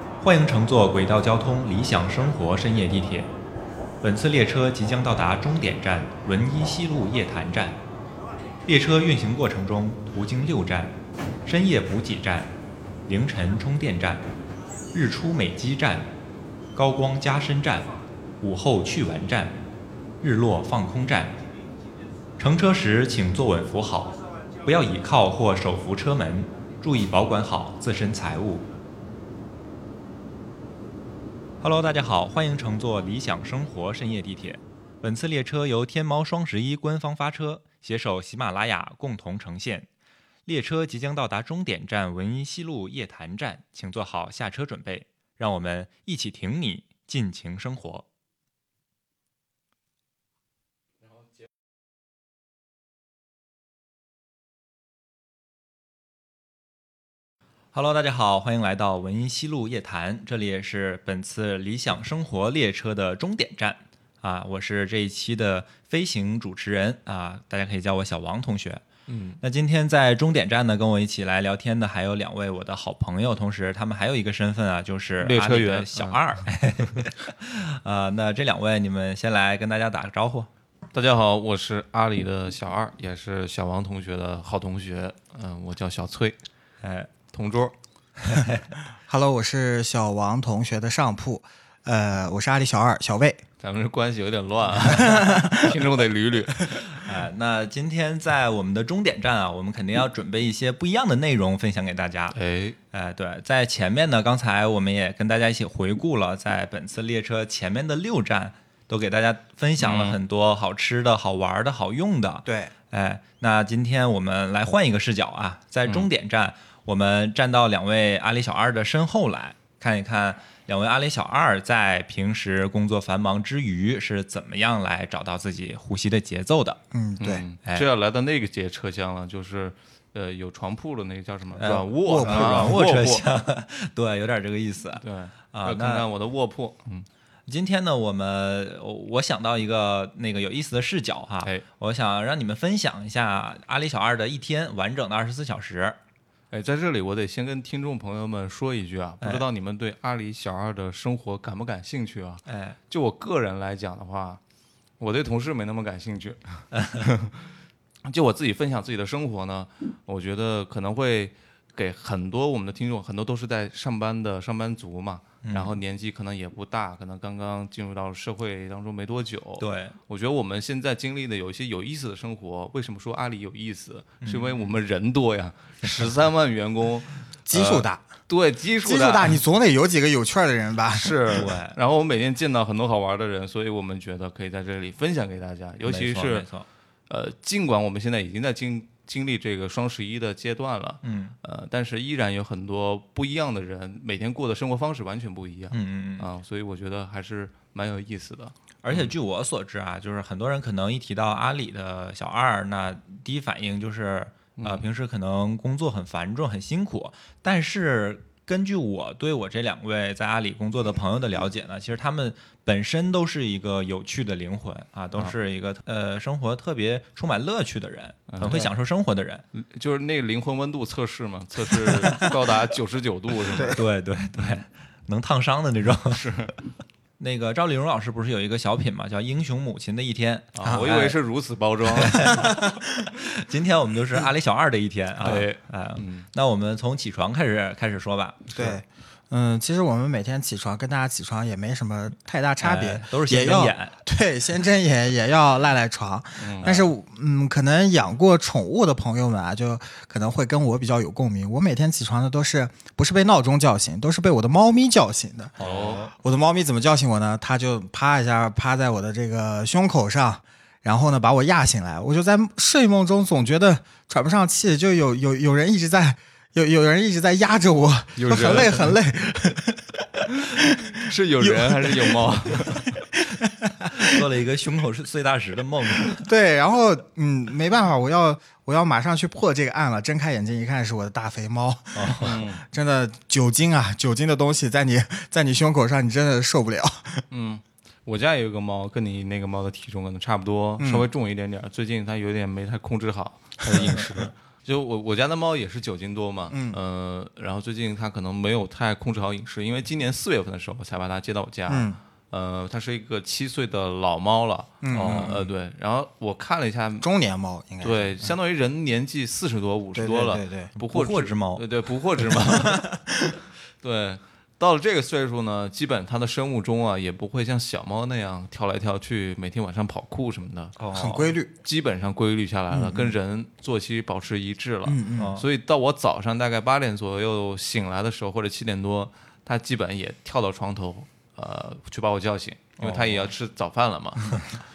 欢迎乘坐轨道交通理想生活深夜地铁。本次列车即将到达终点站文一西路夜潭站。列车运行过程中途经六站：深夜补给站、凌晨充电站、日出美肌站、高光加深站、午后去玩站、日落放空站。乘车时请坐稳扶好，不要倚靠或手扶车门，注意保管好自身财物。Hello，大家好，欢迎乘坐理想生活深夜地铁。本次列车由天猫双十一官方发车，携手喜马拉雅共同呈现。列车即将到达终点站文一西路夜潭站，请做好下车准备。让我们一起挺你，尽情生活。Hello，大家好，欢迎来到文音西路夜谈，这里也是本次理想生活列车的终点站啊，我是这一期的飞行主持人啊，大家可以叫我小王同学。嗯，那今天在终点站呢，跟我一起来聊天的还有两位我的好朋友，同时他们还有一个身份啊，就是列车员阿里的小二。 啊，那这两位你们先来跟大家打个招呼。大家好，我是阿里的小二，也是小王同学的好同学。嗯，我叫小崔，哎，同桌。 Hello，我是小王同学的上铺，呃，我是阿里小二小魏。咱们这关系有点乱啊， 听众得捋捋。哎，那今天在我们的终点站啊，我们肯定要准备一些不一样的内容分享给大家。哎，哎，对，在前面呢，刚才我们也跟大家一起回顾了，在本次列车前面的六站，都给大家分享了嗯很多好吃的、好玩的、好用的。对，哎，那今天我们来换一个视角啊，在嗯终点站，我们站到两位阿里小二的身后来看一看，两位阿里小二在平时工作繁忙之余是怎么样来找到自己呼吸的节奏的。嗯，对，嗯哎这要来到那个节车厢了，就是呃有床铺的那个叫什么呃软卧卧铺啊软卧卧车铺。厢， 对，有点这个意思。对啊要看看我的卧铺。嗯，今天呢，我们我我想到一个那个有意思的视角哈，哎我想让你们分享一下阿里小二的一天完整的二十四小时。哎，在这里我得先跟听众朋友们说一句啊，哎不知道你们对阿里小二的生活感不感兴趣啊？哎，就我个人来讲的话，我对同事没那么感兴趣。就我自己分享自己的生活呢，我觉得可能会给很多我们的听众，很多都是在上班的上班族嘛，嗯然后年纪可能也不大，可能刚刚进入到社会当中没多久。对，我觉得我们现在经历的有一些有意思的生活，为什么说阿里有意思？是因为我们人多呀，十三万员工，基数大，对基数呃基数大，你总得有几个有趣儿的人吧？ 是对然后我每天见到很多好玩的人，所以我们觉得可以在这里分享给大家。尤没其错是没错呃，尽管我们现在已经在经经历这个双十一的阶段了，嗯呃，但是依然有很多不一样的人，每天过的生活方式完全不一样嗯嗯嗯。啊，所以我觉得还是蛮有意思的。而且据我所知啊，就是很多人可能一提到阿里的小二，那第一反应就是嗯呃，平时可能工作很繁重、很辛苦，但是。根据我对我这两位在阿里工作的朋友的了解呢，其实他们本身都是一个有趣的灵魂啊，都是一个、呃生活特别充满乐趣的人，嗯很会享受生活的人。嗯就是那个灵魂温度测试嘛，测 试到达九十九度是吗？对对对，能烫伤的那种是。 那个赵丽蓉老师不是有一个小品嘛，叫《英雄母亲的一天》哎啊，我以为是如此 包装。今天我们就是阿里小二的一天啊，嗯对哎嗯那我们从起床开始开始说吧，对，嗯，其实我们每天起床跟大家起床也没什么太大差别，哎都是也先睁要眼，对，先睁眼也要赖赖床。哎但是，嗯，可能养过宠物的朋友们啊，就可能会跟我比较有共鸣。我每天起床的都是不是被闹钟叫醒，都是被我的猫咪叫醒的。哦，我的猫咪怎么叫醒我呢？它就啪一下趴在我的这个胸口上，然后呢把我压醒来。我就在睡梦中总觉得喘不上气，就有有有人一直在有有人一直在压着我，有就很人累很累。是有人还是有猫？做了一个胸口碎碎大石的 梦。对，然后嗯没办法，我要我要马上去破这个案了。睁开眼睛一看是我的大肥猫，嗯 真的酒精啊，酒精的东西在你在你胸口上，你真的受不了。嗯，我家也有个猫，跟你那个嗯猫的体重可能差不多，稍微重一点点儿。最近它有点没太控制好它的饮食，就我我家的猫也是酒精多嘛，嗯呃，然后最近它可能没有太控制好饮食，因为今年四月份的时候我才把它接到我家，嗯呃，它是一个七岁的老猫了，嗯哦呃对，然后我看了一下，中年猫应该是对，相当于人年纪四十多、五十对多对了，对对不不惑惑之哦猫对对，不惑之猫， 对，到了这个岁数呢，基本它的生物钟啊也不会像小猫那样跳来跳去，每天晚上跑酷什么的，哦，很规律，基本上规律下来了，跟人作息保持一致了。嗯嗯，哦所以到我早上大概八点左右醒来的时候，或者七点多，它基本也跳到床头，呃，去把我叫醒，因为它也要吃早饭 了嘛。